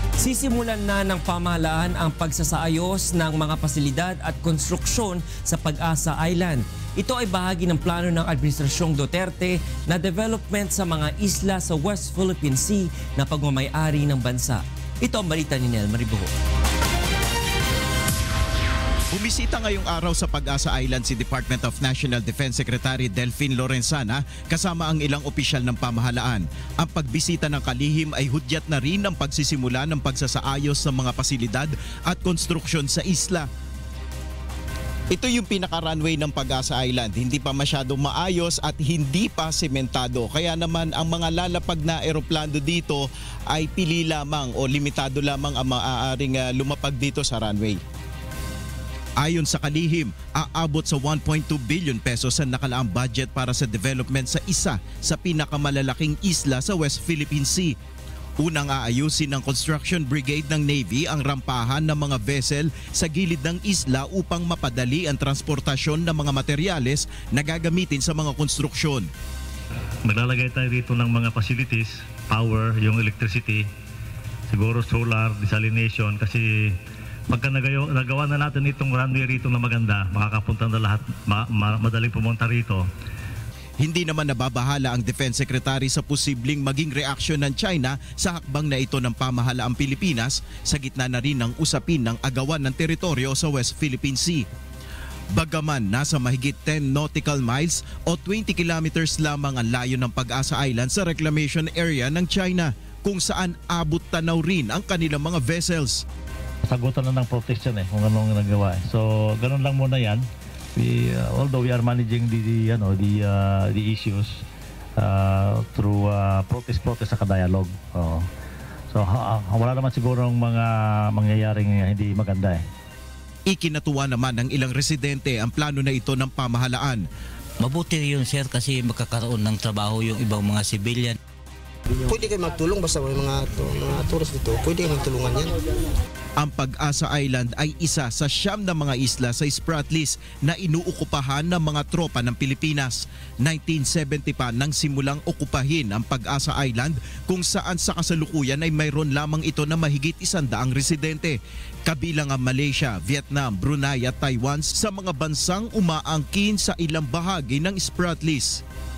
Sisimulan na ng pamahalaan ang pagsasaayos ng mga pasilidad at konstruksyon sa Pag-asa Island. Ito ay bahagi ng plano ng Administrasyong Duterte na development sa mga isla sa West Philippine Sea na pagmamayari ng bansa. Ito ang balita ni Nel Maribuho. Bumisita ngayong araw sa Pag-asa Island si Department of National Defense Secretary Delphine Lorenzana kasama ang ilang opisyal ng pamahalaan. Ang pagbisita ng kalihim ay hudyat na rin ang pagsisimula ng pagsasaayos sa mga pasilidad at konstruksyon sa isla. Ito yung pinaka-runway ng Pag-asa Island. Hindi pa masyadong maayos at hindi pa sementado. Kaya naman ang mga lalapag na eroplano dito ay pili lamang o limitado lamang ang maaaring ah, lumapag dito sa runway. Ayon sa kalihim, aabot sa 1.2 billion pesos ang nakalaang budget para sa development sa isa sa pinakamalalaking isla sa West Philippine Sea. Unang aayusin ng Construction Brigade ng Navy ang rampahan ng mga vessel sa gilid ng isla upang mapadali ang transportasyon ng mga materyales na gagamitin sa mga konstruksyon. Maglalagay tayo dito ng mga facilities, power, yung electricity, siguro solar, desalination kasi pagka nagayo, nagawa na natin itong runway rito na maganda, makakapunta na lahat, ma, ma- madaling pumunta rito. Hindi naman nababahala ang Defense Secretary sa posibleng maging reaksyon ng China sa hakbang na ito ng pamahalaang Pilipinas sa gitna na rin ng usapin ng agawan ng teritoryo sa West Philippine Sea. Bagaman nasa mahigit 10 nautical miles o 20 kilometers lamang ang layo ng Pag-asa Island sa reclamation area ng China kung saan abot tanaw rin ang kanilang mga vessels. Sagutan na ng protest yan eh, kung anong nagawa. eh. So, ganun lang muna yan. We, uh, although we are managing the, the, ano, the, uh, the issues uh, through uh, protest-protest sa dialogue. Oo. So, ha, ha- wala naman siguro mga mangyayaring hindi maganda eh. Ikinatuwa naman ng ilang residente ang plano na ito ng pamahalaan. Mabuti yun sir kasi magkakaroon ng trabaho yung ibang mga civilian. Pwede kayo magtulong basta may mga, to, mga tourist dito. Pwede kayo magtulungan yan. Ang Pag-asa Island ay isa sa siyam na mga isla sa Spratlys na inuukupahan ng mga tropa ng Pilipinas. 1970 pa nang simulang okupahin ang Pag-asa Island kung saan sa kasalukuyan ay mayroon lamang ito na mahigit isandaang residente. Kabilang ang Malaysia, Vietnam, Brunei at Taiwan sa mga bansang umaangkin sa ilang bahagi ng Spratlys.